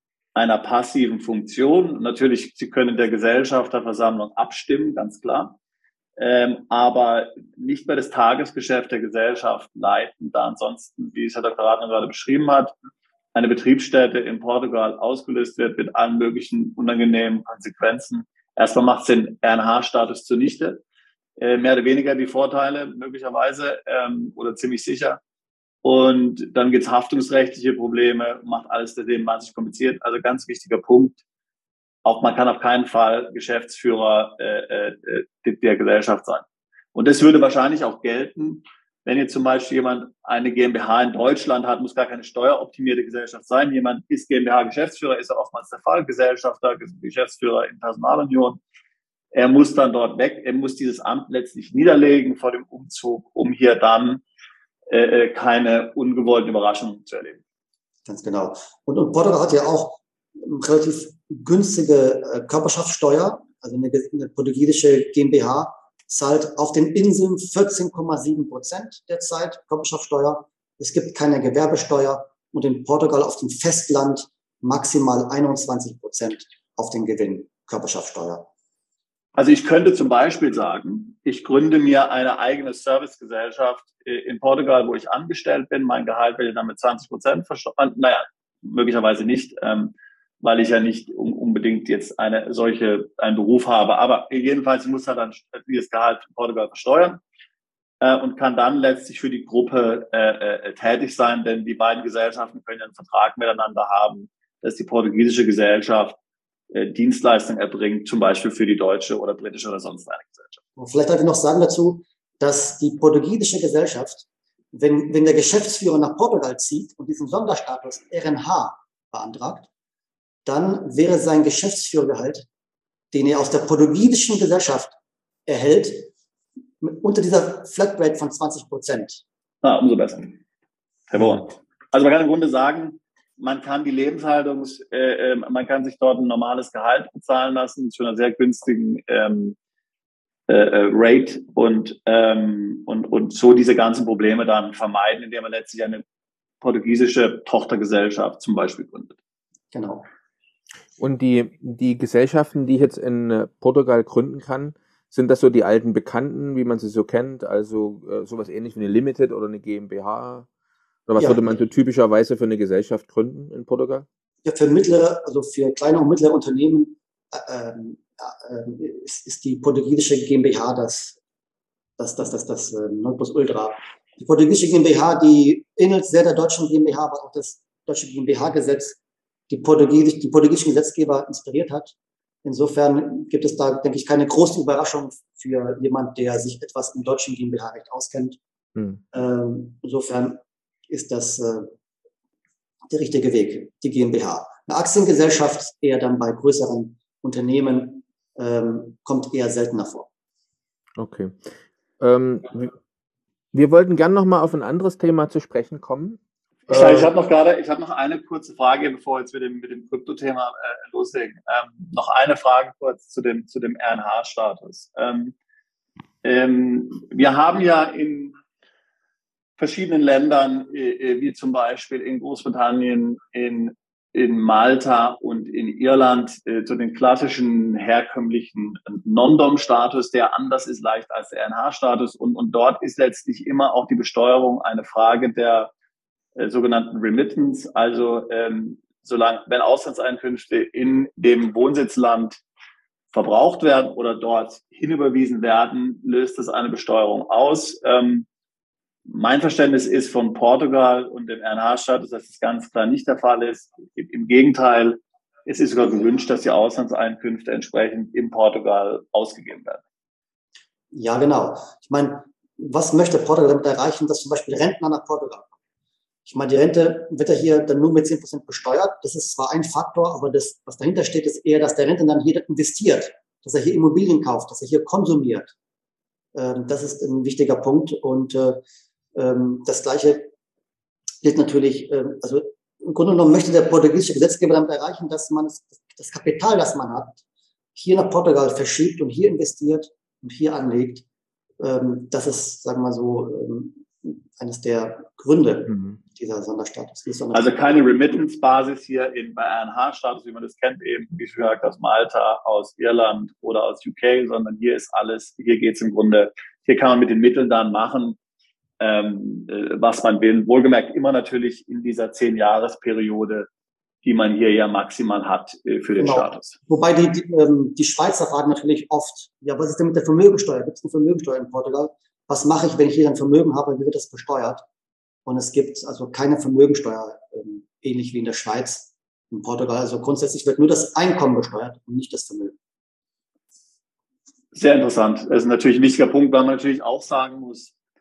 einer passiven Funktion. Natürlich, Sie können in der Gesellschafterversammlung abstimmen, ganz klar, ähm, aber nicht mehr das Tagesgeschäft der Gesellschaft leiten, da ansonsten, wie es Herr Dr. Radner gerade beschrieben hat, eine Betriebsstätte in Portugal ausgelöst wird mit allen möglichen unangenehmen Konsequenzen. Erstmal macht es den RNH-Status zunichte. Äh, mehr oder weniger die Vorteile möglicherweise ähm, oder ziemlich sicher. Und dann gibt's haftungsrechtliche Probleme, macht alles Leben wahnsinnig kompliziert. Also ganz wichtiger Punkt. Auch man kann auf keinen Fall Geschäftsführer äh, äh, der Gesellschaft sein. Und das würde wahrscheinlich auch gelten, wenn jetzt zum Beispiel jemand eine GmbH in Deutschland hat, muss gar keine steueroptimierte Gesellschaft sein. Jemand ist GmbH-Geschäftsführer, ist ja oftmals der Fall, Gesellschafter, Geschäftsführer in Personalunion. Er muss dann dort weg, er muss dieses Amt letztlich niederlegen vor dem Umzug, um hier dann äh, äh, keine ungewollten Überraschungen zu erleben. Ganz genau. Und, und Portugal hat ja auch relativ günstige äh, Körperschaftssteuer, also eine, eine portugiesische GmbH zahlt auf den Inseln 14,7 Prozent derzeit Körperschaftssteuer. Es gibt keine Gewerbesteuer und in Portugal auf dem Festland maximal 21 Prozent auf den Gewinn Körperschaftssteuer. Also ich könnte zum Beispiel sagen, ich gründe mir eine eigene Servicegesellschaft äh, in Portugal, wo ich angestellt bin. Mein Gehalt werde dann mit 20 Prozent versteuert. Naja, möglicherweise nicht, ähm, weil ich ja nicht unbedingt jetzt eine solche, einen Beruf habe. Aber jedenfalls muss er dann dieses Gehalt in Portugal versteuern äh, und kann dann letztlich für die Gruppe äh, äh, tätig sein, denn die beiden Gesellschaften können einen Vertrag miteinander haben, dass die portugiesische Gesellschaft äh, Dienstleistungen erbringt, zum Beispiel für die deutsche oder britische oder sonst eine Gesellschaft. Und vielleicht darf ich noch sagen dazu, dass die portugiesische Gesellschaft, wenn, wenn der Geschäftsführer nach Portugal zieht und diesen Sonderstatus RNH beantragt, dann wäre sein Geschäftsführergehalt, den er aus der portugiesischen Gesellschaft erhält, unter dieser Flatrate von 20 Prozent. Ah, umso besser. Hervorragend. Also man kann im Grunde sagen, man kann die Lebenshaltungs, äh, äh, man kann sich dort ein normales Gehalt bezahlen lassen zu einer sehr günstigen ähm, äh, äh, Rate und, ähm, und, und so diese ganzen Probleme dann vermeiden, indem man letztlich eine portugiesische Tochtergesellschaft zum Beispiel gründet. Genau. Und die, die Gesellschaften, die ich jetzt in äh, Portugal gründen kann, sind das so die alten Bekannten, wie man sie so kennt? Also äh, sowas ähnlich wie eine Limited oder eine GmbH? Oder was ja. würde man so typischerweise für eine Gesellschaft gründen in Portugal? Ja, für mittlere, also für kleine und mittlere Unternehmen äh, äh, ist, ist, die portugiesische GmbH das, das, das, das, das äh, Nordplus Ultra. Die portugiesische GmbH, die ähnelt sehr der deutschen GmbH, aber auch das deutsche GmbH-Gesetz die, Portugies die portugiesischen Gesetzgeber inspiriert hat. Insofern gibt es da, denke ich, keine große Überraschung für jemand, der sich etwas im deutschen GmbH-Recht auskennt. Hm. Ähm, insofern ist das äh, der richtige Weg, die GmbH. Eine Aktiengesellschaft eher dann bei größeren Unternehmen ähm, kommt eher seltener vor. Okay. Ähm, wir wollten gern noch mal auf ein anderes Thema zu sprechen kommen. Ich, ich habe noch gerade, ich habe noch eine kurze Frage, bevor wir jetzt mit dem, mit dem Krypto-Thema äh, loslegen. Ähm, noch eine Frage kurz zu dem, zu dem RNH-Status. Ähm, ähm, wir haben ja in verschiedenen Ländern, äh, äh, wie zum Beispiel in Großbritannien, in, in Malta und in Irland, äh, zu den klassischen herkömmlichen Non-Dom-Status, der anders ist leicht als der RNH-Status. Und, und dort ist letztlich immer auch die Besteuerung eine Frage der äh, sogenannten Remittance, also ähm, solange, wenn Auslandseinkünfte in dem Wohnsitzland verbraucht werden oder dort hinüberwiesen werden, löst das eine Besteuerung aus. Ähm, mein Verständnis ist von Portugal und dem RNH-Status, dass das ganz klar nicht der Fall ist. Im Gegenteil, es ist sogar gewünscht, dass die Auslandseinkünfte entsprechend in Portugal ausgegeben werden. Ja, genau. Ich meine, was möchte Portugal damit erreichen, dass zum Beispiel Rentner nach Portugal ich meine, die Rente wird ja hier dann nur mit 10 Prozent besteuert. Das ist zwar ein Faktor, aber das, was dahinter steht, ist eher, dass der Rentner dann hier investiert, dass er hier Immobilien kauft, dass er hier konsumiert. Ähm, das ist ein wichtiger Punkt. Und äh, ähm, das Gleiche gilt natürlich, äh, also im Grunde genommen möchte der portugiesische Gesetzgeber damit erreichen, dass man das Kapital, das man hat, hier nach Portugal verschiebt und hier investiert und hier anlegt. Ähm, das ist, sagen wir mal so, ähm, eines der Gründe mhm. dieser Sonderstatus. Also keine Remittance-Basis hier in, bei RNH-Status, wie man das kennt, eben, wie schon gesagt, aus Malta, aus Irland oder aus UK, sondern hier ist alles, hier geht es im Grunde, hier kann man mit den Mitteln dann machen, ähm, äh, was man will. Wohlgemerkt immer natürlich in dieser zehn-Jahres-Periode, die man hier ja maximal hat äh, für den genau. Status. Wobei die, die, ähm, die Schweizer fragen natürlich oft, ja, was ist denn mit der Vermögensteuer? Gibt es eine Vermögensteuer in Portugal? Was mache ich, wenn ich hier ein Vermögen habe? Wie wird das besteuert? Und es gibt also keine Vermögensteuer, ähm, ähnlich wie in der Schweiz, in Portugal. Also grundsätzlich wird nur das Einkommen besteuert und nicht das Vermögen. Sehr interessant. Das ist natürlich ein wichtiger Punkt, weil man natürlich auch sagen muss,